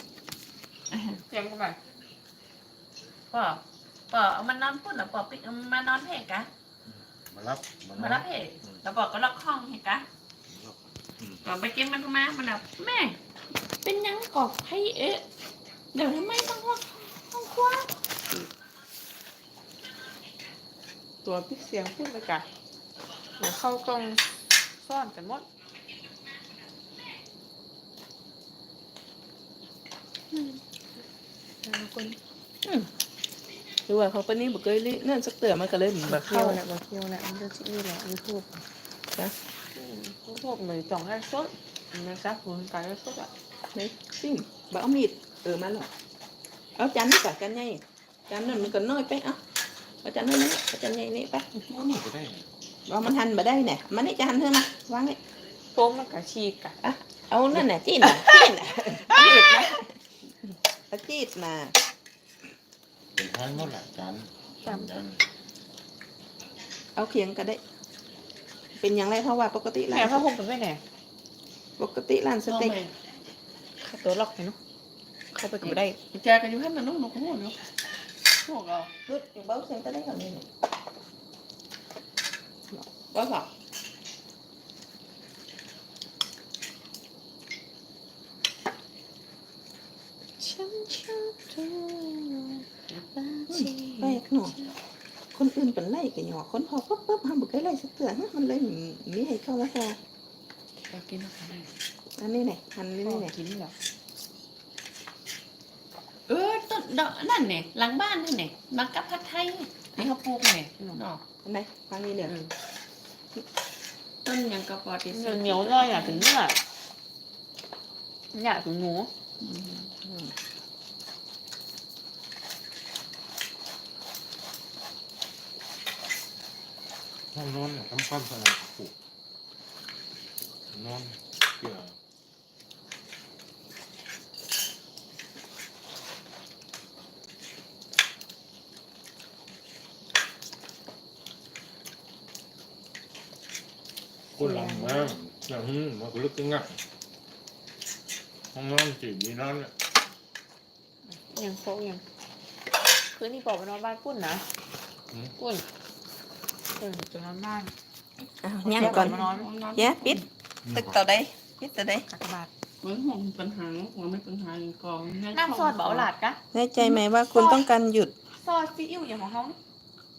เตรียมเข้าไปปอปอเอามันนอนพุ่นเหรอปอปิดเอามานอนเพกกะมารับมารับเพกแล้วปอก็ล็อกห้องเห็นกะปอไปกินมันทำไมมันแบบแม่ เป็นยังกอบให้เอ๊ะเดี๋ยวทำไมต้องล็อกห้องครัว ตัวพิกเสียงพูดไปกันเดี๋ยวเข้ากล้องซ่อนกันหมดอืมแล้วคนหรือว่าเขาปานนี้บ่เคยลินั่นสักเตือมันก็เลยเหมือนแบบเที่ยเข้าวแหละบ่เที่ยวแหละมันจะชื่อแหละยูทูบนะยูทูบเลยจ่องได้สดมันซักหัวกายได้สดอะนี่จริงบ่เอามีดเออมาหรอกเอาจานนี่กับจานใหญ่จานนั้นมันก็น้อยไปเอาเอาจานน้อยนี้เอาจานใหญ่นี่ไปโอ้นี่ก็ได้ว่ามันหันมาได้เนี่ยมันนี่จานเธอมาวางนี่โป้มมันกะชีกอะเอานั่นน่ะจี้น่ะจี้น่ะจีดนะเอาจีดมาเป็นห้างโน่นแหละจานจานเอาเขียงก็ได้ เป็นอย่างไรเพราะว่าปกติแม่ร้านผ้าห่มเป็นไม่แน่ปกติร้านสเต็กตัวล็อกเห็นเนาะเข้าไปก็ไม่ได้แจกันอยู่ให้มันนุ่มหนุกหัวเนาะ พวกเรารุดอยู่เบ้าเสียงก็ได้ก่อนนี่เนี่ยว่าเปล่าฉันชอบเธอบ้าจีแปลกหน่อยคนอื่นเป็นไล่กันอยู่คนพอปุ๊บปุ๊บห้ามบุกไล่สักเตือนมันเลยมีให้เข้ามาพอเรากินอะไรอันนี้ไหนอันนี้ไม่ไหนกินเหรอเออ ต้นดอกนั่นเนี่ยหลังบ้านนั่นเนี่ยมักกับผัดไทยนี่เขาปลูกเนี่ยเนาะอันไหนฟังนี่เดี๋ยวต้นยังกระปอติเหนียวเหนียวเลยอะถึงเนื้อเนี่ยถึงหนูห้องนอนเนี่ยทำความสะอาดปลูกนอนเกี่ยว คนหลังมาอย่างนี้มันก็ลึกจังอะห้องนอนจีบมีนอนเนี่ยยังโฟกยังคืนนี้บอกไปนอนบ้านปุ้นนะปุ้นเออจะนอนบ้านอ้าวย่างก่อนมานอนแย่ปิดตึกต่อได้ปิดต่อได้กากบาทเหมือนห่วงปัญหาห่วงไม่ปัญหาอย่างกองน้ำซอสเบาหลาดกะแน่ใจไหมว่าคุณต้องการหยุดซอสซีอิ๊วอย่างของเขานี่